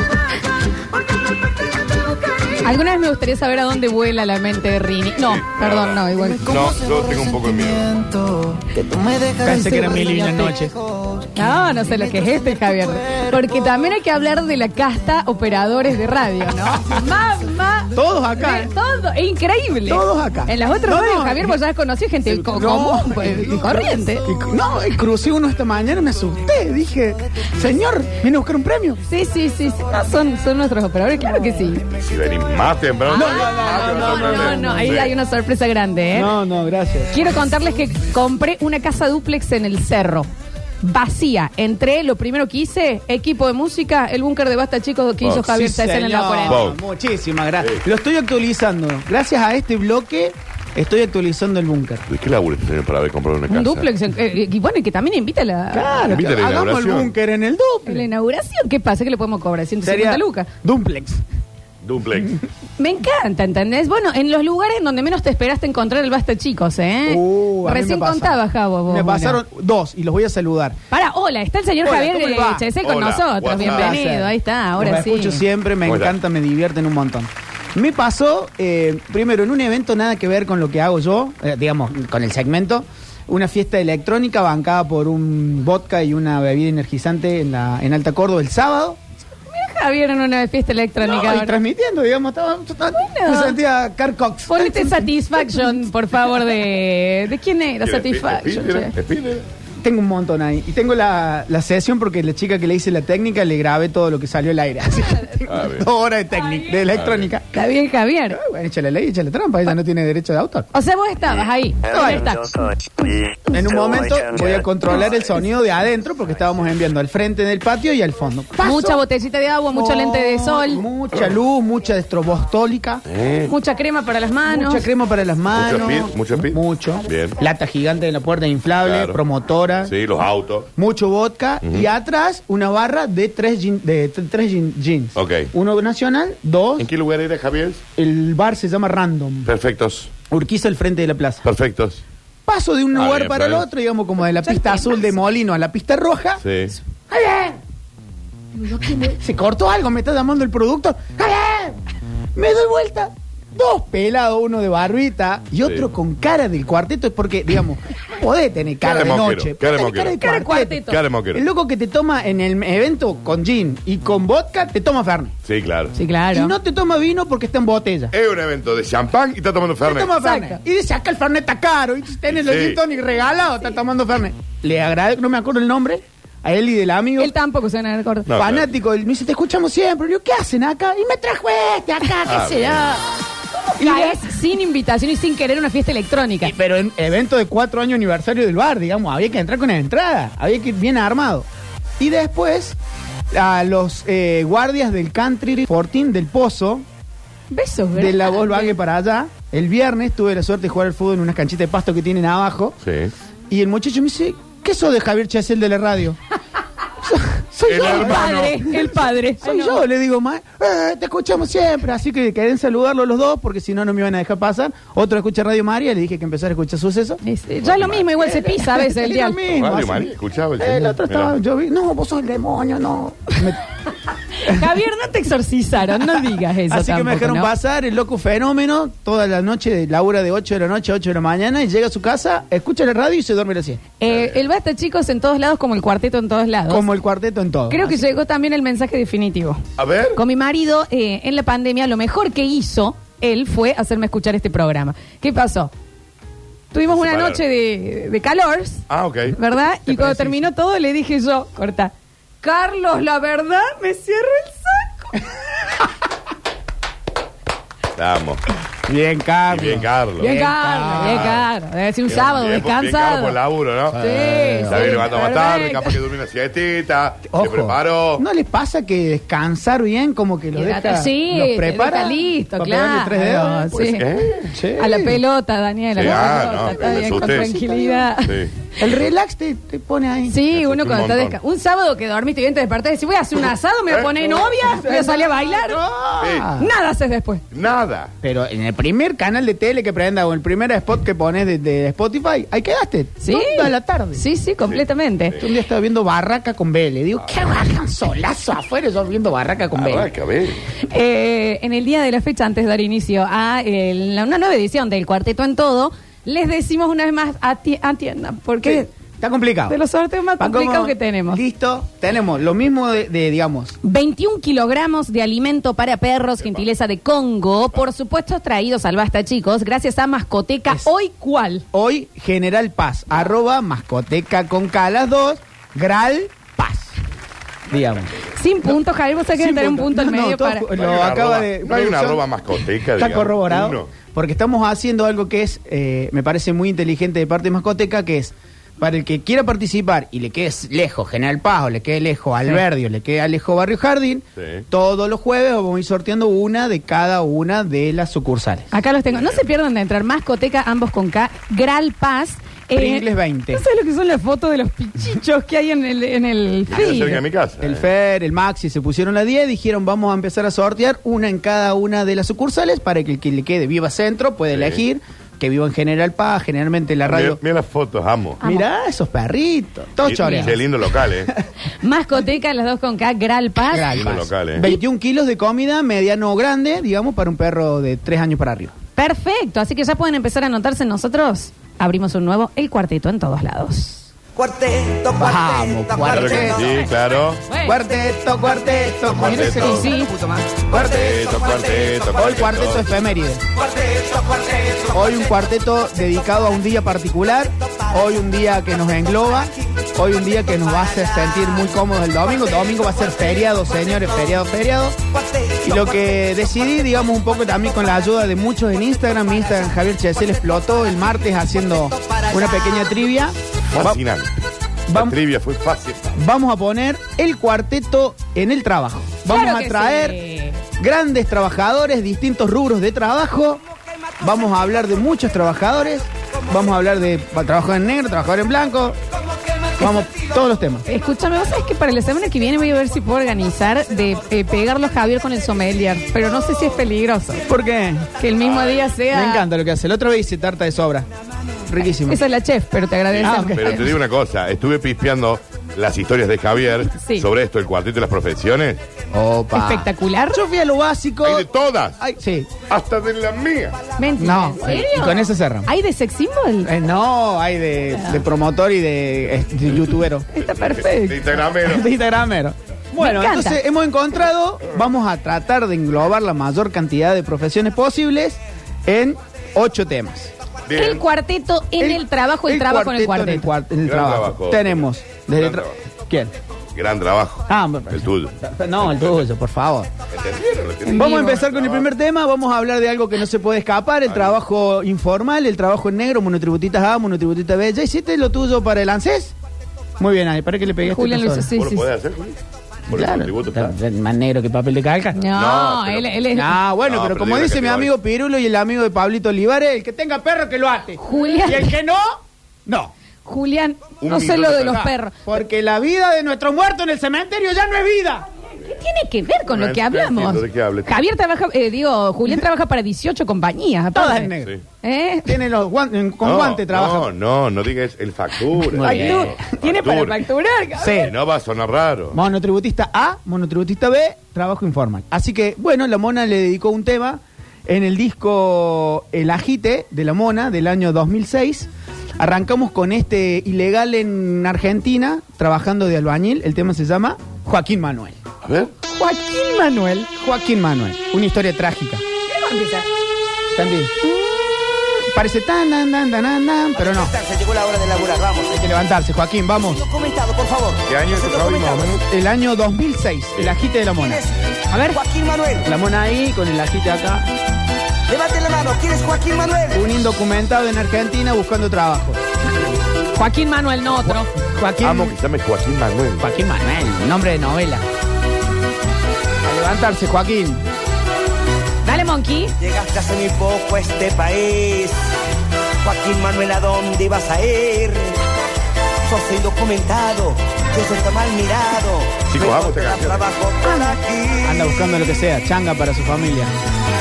Alguna vez me gustaría saber a dónde vuela la mente de Rini. No, Sí, perdón, nada. no, igual. No, yo tengo un poco de miedo. Que tú me dejas Pensé que era mil y una noche. No, no sé lo que es este, Javier. Porque también hay que hablar de la casta operadores de radio, ¿no? Mamá. Todos acá, de- ¿eh? Todo, es increíble. Todos acá. En las otras No, radios, no, Javier, eh, vos ya has conocido gente co- común pues, y corriente. Y- No, y crucé uno esta mañana y me asusté. Dije, señor, viene a buscar un premio. Sí, sí, sí. sí. No, son, son nuestros operadores, claro que sí. Y si venís más temprano. más Ah, No, no, temprano, no, no. Ahí sí. hay una sorpresa grande, ¿eh? No, no, gracias. Quiero contarles que compré una casa duplex en el cerro. Vacía. Entré, lo primero que hice, equipo de música, el búnker de Basta Chicos que hizo Box. Javier Tessel en la señor. cuarenta. Bob. Muchísimas gracias. Lo estoy actualizando. Gracias a este bloque, estoy actualizando el búnker. ¿De qué laburo este señor para haber comprado una casa? Un duplex. eh, eh, y bueno, y que también invita a la, Claro, Invita a la hagamos el inauguración. búnker en el a la duple. inauguración. ¿Qué pasa? Que le podemos cobrar 150 lucas. duplex. Duplex. Me encanta, ¿entendés? Bueno, en los lugares en donde menos te esperaste encontrar el Basta Chicos, ¿eh? Uh, a mí Recién me pasa. contaba, Javo. vos Me una. pasaron dos y los voy a saludar. Para, hola, está el señor Hola, Javier ¿cómo de le va? Chesel con Hola, nosotros. what's up? Bienvenido, Ah, ahí está, ahora Los sí. escucho siempre, me Hola. encanta, me divierten un montón. Me pasó, eh, primero, en un evento nada que ver con lo que hago yo, eh, digamos, con el segmento, una fiesta electrónica bancada por un vodka y una bebida energizante en, la, en Alta Córdoba el sábado. Mira, Javier en una fiesta No, electrónica. y ahora. transmitiendo, digamos, estaba, estaba- Bueno. me sentía Carl Cox. Ponete Satisfaction, por favor, de... ¿De quién era Satisfaction? Spider, che? Spider. Tengo un montón ahí. Y tengo la, la sesión porque la chica que le hice la técnica le grabé todo lo que salió al aire. Así que tengo Ah, bien. dos horas de técnica, de electrónica. Está bien, Javier. Ah, Bueno, échale ley, échale trampa, ella no tiene derecho de autor. O sea, vos estabas ahí. Estaba Ahí ahí. está. Pues, En un momento voy a controlar el sonido de adentro porque estábamos enviando al frente del patio y al fondo. Paso. Mucha botellita de agua, mucho lente de sol, Mucha luz, mucha estrobostólica. Eh, mucha crema para las manos. Mucha crema para las manos. pit, mucho pit. Mucho. Bien. Lata gigante de la puerta inflable, Claro. Ah. promotora. Sí, los autos. Mucho vodka. Y atrás una barra de tres, jean- de t- tres jean- jeans. Ok. Uno nacional, dos. ¿En qué lugar era, Javier? El bar se llama Random. Perfectos. Urquiza al frente de la plaza. Perfectos. Paso de un Ah, lugar bien, para el Flavio. otro, digamos, como de la pista azul de Molino a la pista roja. Sí. ¡Javier! Digo, ¿qué me- Se cortó algo, me está llamando el productor. ¡Javier! Me doy vuelta. Dos pelados, uno de barbita y otro con cara del cuarteto. Es porque, digamos, podés tener cara, Cara de de moquero, noche. cara de podés tener moquero. Cara de cuarteto. Cara de moquero. El loco que te toma en el evento con gin y con vodka, te toma Fernet. Sí, claro. Sí, claro. Y no te toma vino porque está en botella. Es un evento de champán y está tomando Te Fernet. toma Fernet. Exacto. Y dice, acá el Fernet está caro. Y tenés los Sí. gin tonic regalados, está tomando Fernet. Le agradezco, no me acuerdo el nombre, a él y del amigo. Él tampoco suena de corto. No, fanático, él me dice, te escuchamos siempre. Yo, ¿qué hacen acá? Y me trajo este acá, Ah, qué sé yo. Y Caes sin invitación y sin querer una fiesta electrónica. le- Pero en evento de cuatro años aniversario del bar, digamos, había que entrar con la entrada, había que ir bien armado. Y después, a los eh, guardias del Country 14 del Pozo, Besos, ¿verdad? de la Volkswagen para allá, el viernes tuve la suerte de jugar al fútbol en unas canchitas de pasto que tienen abajo. Sí. Y el muchacho me dice, ¿qué sos de Javier Chacel de la radio? So- soy El yo. El padre, el padre. Soy Ay, no. yo, le digo, ma, eh, te escuchamos siempre, así que queden saludarlo los dos porque si no, no me iban a dejar pasar. Otro escucha Radio María, le dije que empezara a escuchar suceso. Es- eh, ya es lo mismo, igual se pisa a veces el Es día. lo mismo, Radio así. María, escuchaba el El señor. otro estaba, Mirá. yo vi, no, vos sos el demonio, no. Me- Javier, no te exorcizaron, no digas eso. así que me tampoco, dejaron ¿no? pasar, el loco fenómeno, toda la noche, la hora de 8 de la noche, 8 de la mañana, y llega a su casa, escucha la radio y se duerme la siesta. Eh, el basta, chicos, en todos lados, como el cuarteto en todos lados. Como el cuarteto en todo. Creo que llegó también el mensaje definitivo. A ver. Con mi marido, eh, en la pandemia, lo mejor que hizo él fue hacerme escuchar este programa. ¿Qué pasó? Tuvimos una Separaron. noche de, de calor, Ah, ok. ¿verdad? Y Te cuando pareces. terminó todo, le dije yo, corta, Carlos, la verdad, me cierro el saco. Vamos. Bien, Y Carlos. bien, Carlos. Ah, Bien, Bien, Carlos, bien, Carlos. Debe ser un sábado Bien, bien, Carlos descansado. por laburo, ¿no? Sí, Se había sí, levantado más perfecto. tarde, capaz que durmió una siestita, se preparó. ¿No les pasa que descansar bien como que los Hidrata- deja, sí, los te prepara? deja listo, para pegarle claro, tres dedos? sí. ¿Eh? Sí. A la pelota, Daniel. a Sí, la ah, pelota, no, está me bien, con asusté. tranquilidad. Sí. El relax te, te pone ahí. Sí, Eso uno es un cuando está montón. Eh, desca- Un sábado que dormiste y bien te despertás y decís, voy a hacer un asado, me voy a poner novia, voy a salir a bailar. Ah. Nada haces después. Nada. Pero en el primer canal de tele que prenda o el primer spot que pones de, de Spotify, ahí quedaste. Sí. Toda la tarde. Sí, sí, completamente. Yo un día estaba viendo Barraca con Vélez. Digo, ¿qué barraca? Un solazo afuera yo viendo Barraca con Habrá Vélez. que ver. Eh, en el día de la fecha, antes de dar inicio a el- la- una nueva edición del Cuarteto en Todo, les decimos una vez más, ati- atiendan, porque Está complicado. de los sorteos más Van como, complicados que tenemos. Listo, tenemos lo mismo de, de, digamos. 21 kilogramos de alimento para perros, gentileza de Congo, por supuesto traídos al Basta, chicos, gracias a Mascoteca. Es- Hoy, ¿cuál? Hoy, General Paz, arroba mascoteca con calas 2, Gral Paz. Digamos. Sin puntos, Javier, vos sabés que Sin tener un punto punto. al No, medio no, todo para... No fu- Lo hay una acaba arroba- de- No hay una producción. arroba mascoteca. Está digamos. corroborado. Uno. Porque estamos haciendo algo que es, eh, me parece muy inteligente de parte de Mascoteca, que es para el que quiera participar y le quede lejos General Paz, o le quede lejos Alberdi, o le quede lejos Barrio Jardín, Sí. todos los jueves vamos a ir sorteando una de cada una de las sucursales. Acá los tengo. No se pierdan de entrar. Mascoteca, ambos con K. Gral Paz. eh, Pringles 20. ¿No sabes lo que son las fotos de los pichichos que hay en el, en el Ah, Está feed? cerca de mi casa. El eh. Fer, el Maxi se pusieron la 10, dijeron vamos a empezar a sortear una en cada una de las sucursales para que el que le quede viva centro puede Sí. elegir, que viva en General Paz, generalmente la Mira, radio. mira las fotos, amo. Ah, Amo. Mirá esos perritos, todos Y- choreados. Qué lindo local, ¿eh? Mascoteca, las dos con K. Gral Paz. Gran Lindo paz. local, eh. 21 kilos de comida, mediano o grande, digamos, para un perro de 3 años para arriba. Perfecto. Así que ya pueden empezar a anotarse. Nosotros abrimos un nuevo El Cuarteto en todos lados. Cuarteto, cuarteto, Vamos, Claro que cuarteto. sí, claro. Cuarteto, cuarteto, Cuarteto. Mira ese- Sí. Cuarteto, cuarteto, Hoy cuarteto efeméride. Hoy un cuarteto dedicado a un día particular. Hoy un día que nos engloba. Hoy un día que nos va a hacer sentir muy cómodos el domingo. Domingo va a ser feriado, señores, feriado, feriado. Y lo que decidí, digamos, un poco también con la ayuda de muchos en Instagram, mi Instagram Javier Chesel explotó el martes haciendo una pequeña trivia. Va- Fascinante. La Vam- trivia fue fácil. vamos a poner el cuarteto en el trabajo. Vamos Claro a que traer grandes trabajadores, distintos rubros de trabajo. Vamos a hablar de muchos trabajadores. Vamos a hablar de pa- trabajador en negro, trabajador en blanco. Vamos, todos los temas. Escúchame, vos sabés que para la semana que viene voy a ver si puedo organizar de eh, pegarlo a Javier con el sommelier. Pero no sé si es peligroso. ¿Por qué? Que el mismo día sea. Me encanta lo que hace. La otra vez hice tarta de sobra. Riquísimo. Esa es la chef, pero te agradecemos. Ah, ok. Pero te digo una cosa, estuve pispeando las historias de Javier Sí. sobre esto, el cuarteto y las profesiones. Opa. Espectacular. Yo fui a lo básico. Hay de todas, Ay, sí. hasta de la mía. Mentira, No, ¿en serio? y con eso cerramos. ¿Hay de sex symbol? Eh, no, hay de, de promotor y de, eh, de youtubero. Está De perfecto. Instagramero. de Instagramero. Bueno, Me encanta. entonces hemos encontrado, vamos a tratar de englobar la mayor cantidad de profesiones posibles en ocho temas. Bien. El cuarteto en el, trabajo, el, trabajo en el cuarteto cuarteto. En el, cuart- en el Gran trabajo. trabajo. Tenemos. desde Gran tra- trabajo. ¿Quién? Gran trabajo. Ah, bueno, El tuyo. No, el tuyo, por favor. ¿Entendieron lo que dije? Vamos a vivo. empezar con el primer tema, vamos a hablar de algo que no se puede escapar, el trabajo informal, el trabajo en negro, monotributitas A, monotributita B. ¿Ya hiciste lo tuyo para el ANSES? Muy bien, ahí, ¿para qué le pegaste? Julián esta lo hizo, sola? sí, ¿Vos sí. lo sí. podés hacer, Juli? Por el Claro, contributo, está- está. más negro que papel de calca. No, No, pero- él, él es. Ah, bueno, No, pero, pero como digo la dice mi categoría. amigo Pirulo y el amigo de Pablito Olivares, el que tenga perro que lo ate. Julián. Y el que no, no. Julián, Un no sé minuto lo de para los Ah, perros. Porque la vida de nuestro muerto en el cementerio ya no es vida. ¿Qué tiene que ver con No lo que entiendo hablamos? de qué hablas. Javier trabaja, eh, digo, Julián trabaja para 18 compañías. aparte. Todas en negro. Sí. ¿Eh? Tiene los guantes, con No, guante No, trabaja. no, no digas el factura. Muy bien. No, Factu- Tiene para facturar. Sí. Si no va a sonar raro. Monotributista A, monotributista B, trabajo informal. Así que, bueno, la mona le dedicó un tema en el disco El Ajite de la mona del año 2006. Arrancamos con este ilegal en Argentina, trabajando de albañil. El tema se llama Joaquín Manuel. A ver. Joaquín Manuel. Joaquín Manuel, una historia trágica. ¿Qué va a empezar? Santi. Mm. Parece tan, tan, tan, tan, tan, tan, pero no. Se llegó la hora de laburar, vamos. Hay que levantarse, Joaquín, vamos. Documentado, por favor. ¿Qué año es Ese el Javi, más o documentado. menos? El año 2006, el ajite de la ¿Quién mona. es? A ver, Joaquín Manuel. la mona ahí con el ajite acá. Levante la mano. ¿Quién es Joaquín Manuel? Un indocumentado en Argentina buscando trabajo. Joaquín Manuel, no otro. Joaquín, Amo que se llame Joaquín Manuel. Joaquín Manuel, nombre de novela. A levantarse, Joaquín. Dale, Monkey. Llegaste hace muy poco a este país. Joaquín Manuel, ¿a dónde ibas a ir? sos indocumentado, yo soy tan mal mirado. Chicos, amo Me esta cortan canción. trabajo por aquí. Anda buscando lo que sea, changa para su familia.